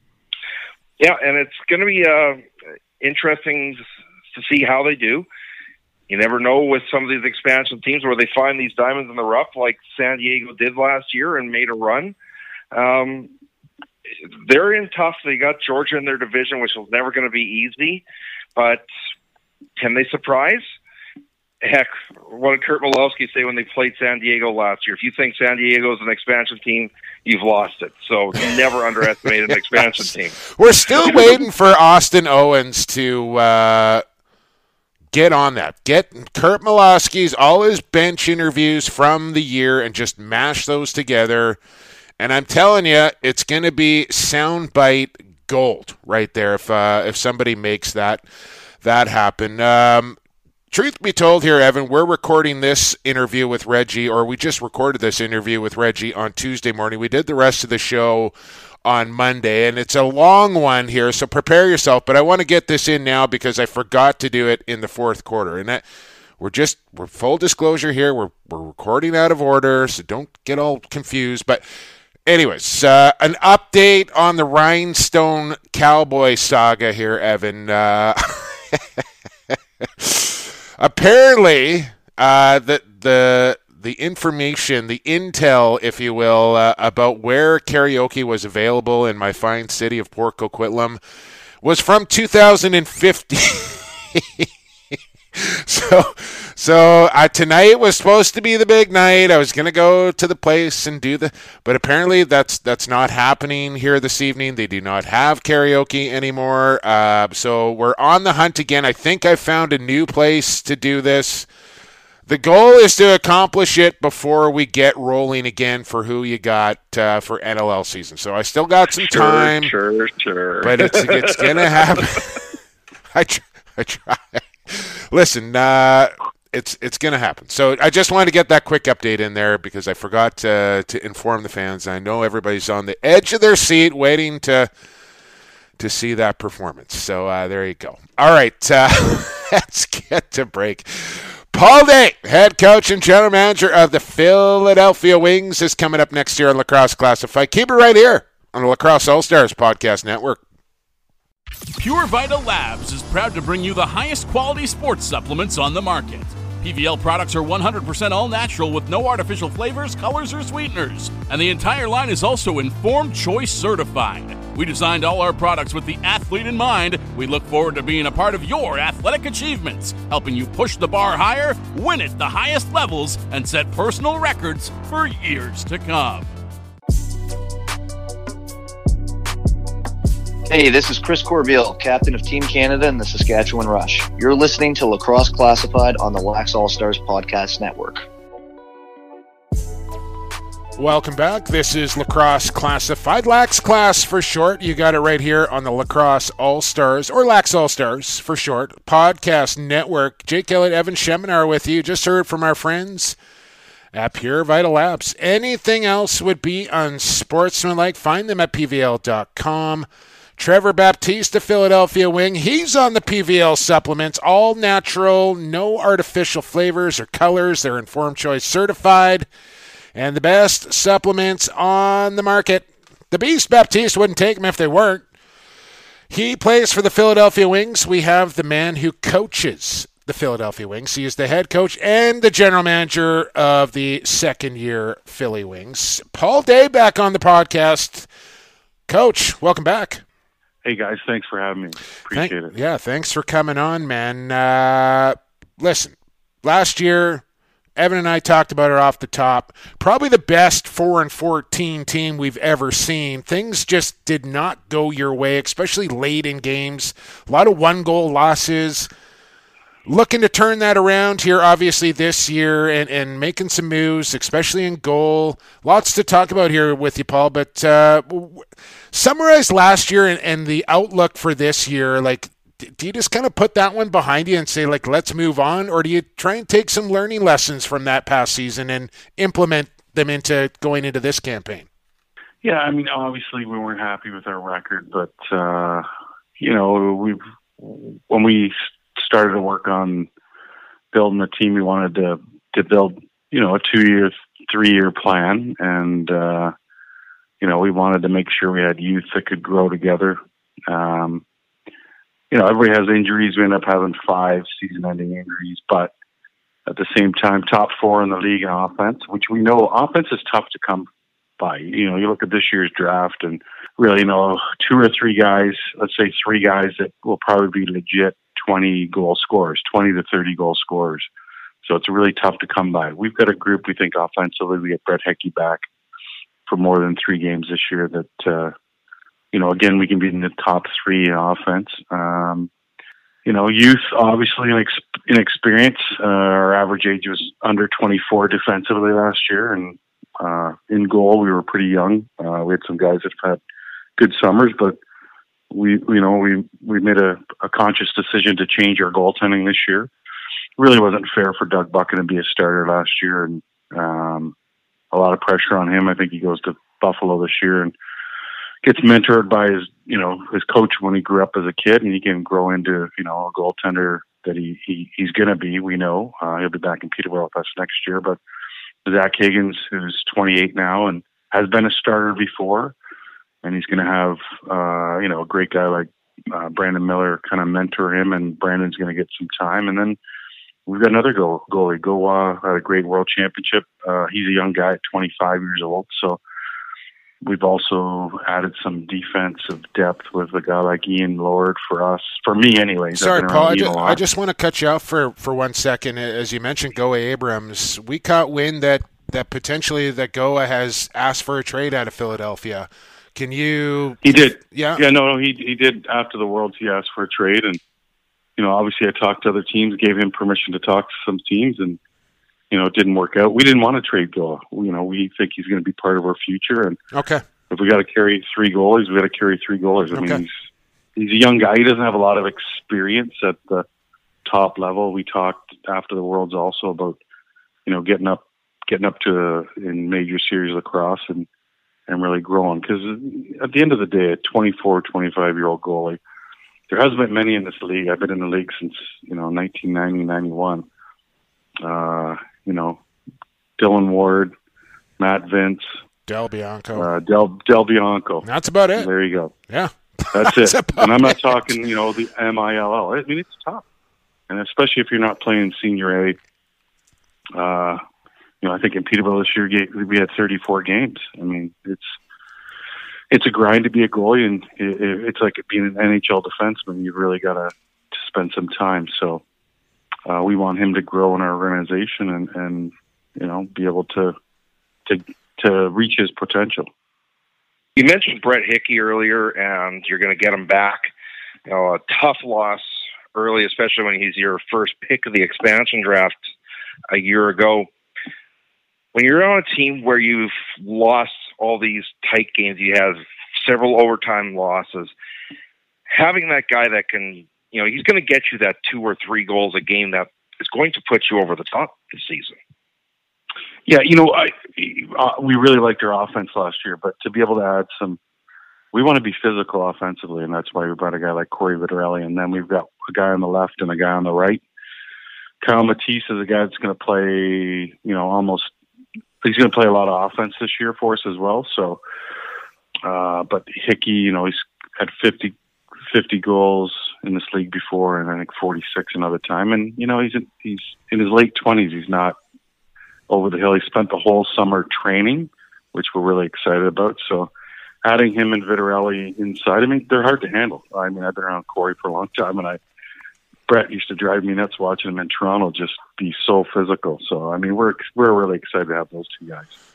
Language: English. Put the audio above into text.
Yeah, and it's going to be uh, interesting to see how they do. You never know with some of these expansion teams where they find these diamonds in the rough, like San Diego did last year and made a run. Um, they're in tough. They got Georgia in their division, which was never going to be easy. But can they surprise? Heck, what did Curt Malawsky say when they played San Diego last year? If you think San Diego is an expansion team, you've lost it. So never underestimate an expansion team. We're still waiting for Austin Owens to uh, get on that. Get Curt Malawsky's all his bench interviews from the year and just mash those together. And I'm telling you, it's going to be soundbite gold right there if uh, if somebody makes that that happen. Um, truth be told here, Evan, we're recording this interview with Reggie, or we just recorded this interview with Reggie on Tuesday morning. We did the rest of the show on Monday, and it's a long one here, so prepare yourself. But I want to get this in now because I forgot to do it in the fourth quarter, and that we're just we're full disclosure here. We're we're recording out of order, so don't get all confused. But anyways, uh, an update on the Rhinestone Cowboy saga here, Evan. Uh, apparently, uh, the the the information, the intel, if you will, uh, about where karaoke was available in my fine city of Port Coquitlam was from 2015. so, so uh, tonight was supposed to be the big night. I was gonna go to the place and do the, but apparently that's that's not happening here this evening. They do not have karaoke anymore. Uh, so we're on the hunt again. I think I found a new place to do this. The goal is to accomplish it before we get rolling again for who you got uh, for NLL season. So I still got some Sure, time, sure, sure. but it's it's gonna happen. I try, I try. Listen, uh, it's it's gonna happen. So I just wanted to get that quick update in there because I forgot to to inform the fans. I know everybody's on the edge of their seat waiting to to see that performance. So uh, there you go. All right, uh, let's get to break. Paul Day, head coach and general manager of the Philadelphia Wings, is coming up next year on Lacrosse Classified. Keep it right here on the Lacrosse All Stars Podcast Network. Pure Vital Labs is proud to bring you the highest quality sports supplements on the market. PVL products are 100% all natural with no artificial flavors, colors, or sweeteners. And the entire line is also Informed Choice certified. We designed all our products with the athlete in mind. We look forward to being a part of your athletic achievements, helping you push the bar higher, win at the highest levels, and set personal records for years to come. Hey, this is Chris Corbeil, captain of Team Canada and the Saskatchewan Rush. You're listening to Lacrosse Classified on the Lax All Stars Podcast Network. Welcome back. This is Lacrosse Classified. Lax Class for short. You got it right here on the Lacrosse All Stars, or Lax All Stars for short, podcast network. Jake Elliott, Evan Schemenauer with you. Just heard from our friends at Pure Vital Labs. Anything else would be unsportsmanlike. Find them at PVL.com. Trevor Baptiste, Philadelphia Wing. He's on the PVL supplements, all natural, no artificial flavors or colors. They're Informed Choice certified. And the best supplements on the market. The Beast Baptiste wouldn't take them if they weren't. He plays for the Philadelphia Wings. We have the man who coaches the Philadelphia Wings. He is the head coach and the general manager of the second year Philly Wings. Paul Day back on the podcast. Coach, welcome back. Hey guys, thanks for having me. Appreciate Thank- it. Yeah, thanks for coming on, man. Uh, listen, last year, Evan and I talked about it off the top. Probably the best four and fourteen team we've ever seen. Things just did not go your way, especially late in games. A lot of one goal losses. Looking to turn that around here, obviously, this year and, and making some moves, especially in goal. Lots to talk about here with you, Paul. But uh, summarize last year and, and the outlook for this year. Like, do you just kind of put that one behind you and say, like, let's move on? Or do you try and take some learning lessons from that past season and implement them into going into this campaign? Yeah, I mean, obviously we weren't happy with our record, but uh, you know, we've when we started to work on building the team, we wanted to to build, you know, a two year, three year plan, and uh, you know, we wanted to make sure we had youth that could grow together. Um, you know, everybody has injuries. We end up having five season-ending injuries, but at the same time, top four in the league in offense, which we know offense is tough to come by. You know, you look at this year's draft, and really, you know, two or three guys, let's say three guys that will probably be legit 20 goal scorers, 20 to 30 goal scorers. So it's really tough to come by. We've got a group we think offensively. We get Brett Hickey back for more than three games this year. That uh, you know, again, we can be in the top three in offense. Um, you know, youth, obviously, inexperience. Uh, our average age was under 24 defensively last year, and uh, in goal, we were pretty young. Uh, we had some guys that have had good summers, but we, you know, we we made a, a conscious decision to change our goaltending this year. Really wasn't fair for Doug Buchan to be a starter last year, and um, a lot of pressure on him. I think he goes to Buffalo this year and gets mentored by his you know his coach when he grew up as a kid, and he can grow into you know a goaltender that he, he he's going to be. We know uh, he'll be back in Peterborough with us next year. But Zach Higgins, who's 28 now and has been a starter before, and he's going to have uh, you know a great guy like uh, Brandon Miller kind of mentor him, and Brandon's going to get some time, and then. We've got another goal, goalie. Goa had a great world championship. Uh, he's a young guy at 25 years old. So We've also added some defensive depth with a guy like Ian Llord for us, for me anyway. Sorry, Paul. I just, I just, want to cut you off for, for one second. As you mentioned, Goa Abrams, we caught wind that, that potentially that Goa has asked for a trade out of Philadelphia. Can you? He did. Yeah. Yeah. No. No. He he did after the Worlds. He asked for a trade, and you know, obviously, I talked to other teams, gave him permission to talk to some teams, and you know, it didn't work out. We didn't want to trade Goa. You know, we think he's going to be part of our future. And okay, if we got to carry three goalies, we got to carry three goalies. I okay. mean, he's he's a young guy. He doesn't have a lot of experience at the top level. We talked after the Worlds also about you know getting up getting up to in major series lacrosse and and really growing because at the end of the day, a 24, 25 year old goalie. There hasn't been many in this league. I've been in the league since you know 1990, 91. Uh, you know, Dillon Ward, Matt Vinc, Del Bianco, uh, Del Del Bianco. That's about it. There you go. Yeah, that's, that's it. And I'm not talking, you know, the M I L L. I mean, it's tough, and especially if you're not playing senior A. Uh, you know, I think in Peterborough this year we had 34 games. I mean, it's it's a grind to be a goalie, and it's like being an NHL defenseman. You've really got to spend some time. So uh, we want him to grow in our organization and, and you know be able to to to reach his potential. You mentioned Brett Hickey earlier, and you're going to get him back. You know, a tough loss early, especially when he's your first pick of the expansion draft a year ago. When you're on a team where you've lost all these tight games, you have several overtime losses. Having that guy that can you know, he's going to get you that two or three goals a game that is going to put you over the top this season. Yeah, you know, I uh, we really liked our offense last year, but to be able to add some, we want to be physical offensively, and that's why we brought a guy like Corey Vitarelli, and then we've got a guy on the left and a guy on the right. Kiel Matisz is a guy that's going to play, you know, almost. He's going to play a lot of offense this year for us as well. So, uh, but Hickey, you know, he's had 50, 50 goals in this league before, and I think 46 another time. And you know, he's in, he's in his late 20s. He's not over the hill. He spent the whole summer training, which we're really excited about. So, adding him and Vitarelli inside, I mean, they're hard to handle. I mean, I've been around Corey for a long time, and I Brett used to drive me nuts watching him in Toronto just be so physical. So I mean, we're we're really excited to have those two guys.